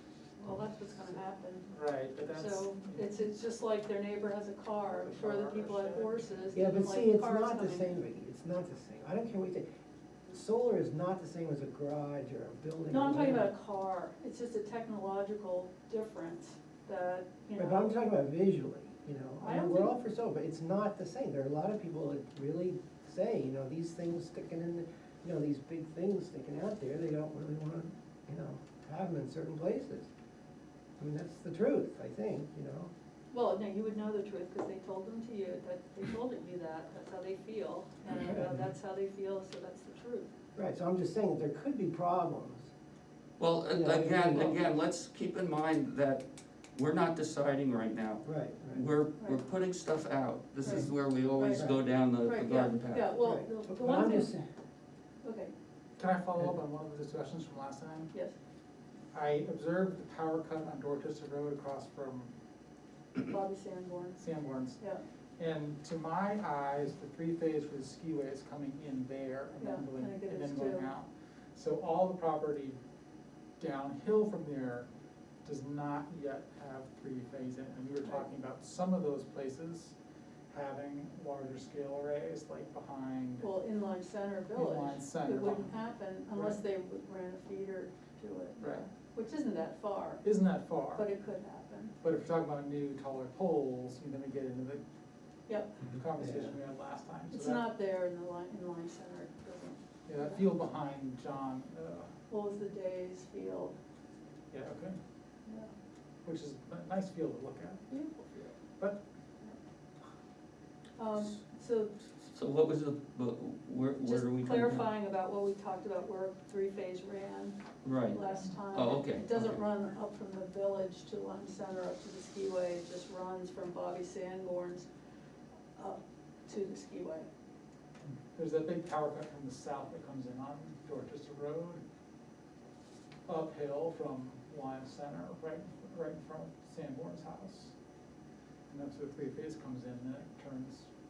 well, that's what's gonna happen. Right, but that's. So it's, it's just like their neighbor has a car, I'm sure the people have horses. Yeah, and, but like, see, it's cars not the coming. same, Vicky, it's not the same, I don't care what you think, solar is not the same as a garage or a building. No, or I'm talking whatever. about a car, it's just a technological difference that, you Right, But I'm know, talking about visually, you know, I I mean, don't we're think- all for solar, but it's not the same, there are a lot of people that really say, you know, these things sticking in, the- you know, these big things sticking out there, they don't really wanna, you know, have them in certain places. I mean, that's the truth, I think, you know, well, no, you would know the truth, because they told them to you, that, they told you that, that's how they feel. And uh, Yeah. that's how they feel, so that's the truth. right, so I'm just saying that there could be problems. well, a- Yeah. again, again, let's keep in mind that we're not deciding right now. Right, right. We're, we're putting stuff out. This is where we always Right. go down the, the Right, yeah, garden path. Yeah, well, right. the- But the one I'm thing, just saying- okay, Can I follow up on one of the discussions from last time? yes, I observed the power cut on Dorchester Road across from Bobby Sanborn, Sanborn's. yeah. And to my eyes, the three-phase for the skiway is coming in there and Yeah, then going, I think it and then is going too. out. So all the property downhill from there does not yet have three-phase in it. And we were talking about some of those places having larger scale arrays, like behind, Well, inline center Inline village, center. it wouldn't happen unless they would ran a feeder to it. uh, Right. Which isn't that far, isn't that far? but it could happen, But if you're talking about new taller poles, then we get into the yep, the conversation we had last time. So it's that- not there in the line, inline center, it doesn't, Yeah, that field behind John, uh, what was the day's field? yeah, okay, Yeah, which is a nice field to look at. Beautiful field. But Um, so So what was the, but where, where just are we? going now? clarifying about what we talked about where three-phase ran Right, last time. Oh, okay, It doesn't okay. run up from the village to Lime Center up to the skiway, it just runs from Bobby Sanborn's up to the skiway. there's that big power cut from the south that comes in on Dorchester Road, uphill from Lime Center, right, right in front of Sanborn's house. And that's where three phase comes in, and then it turns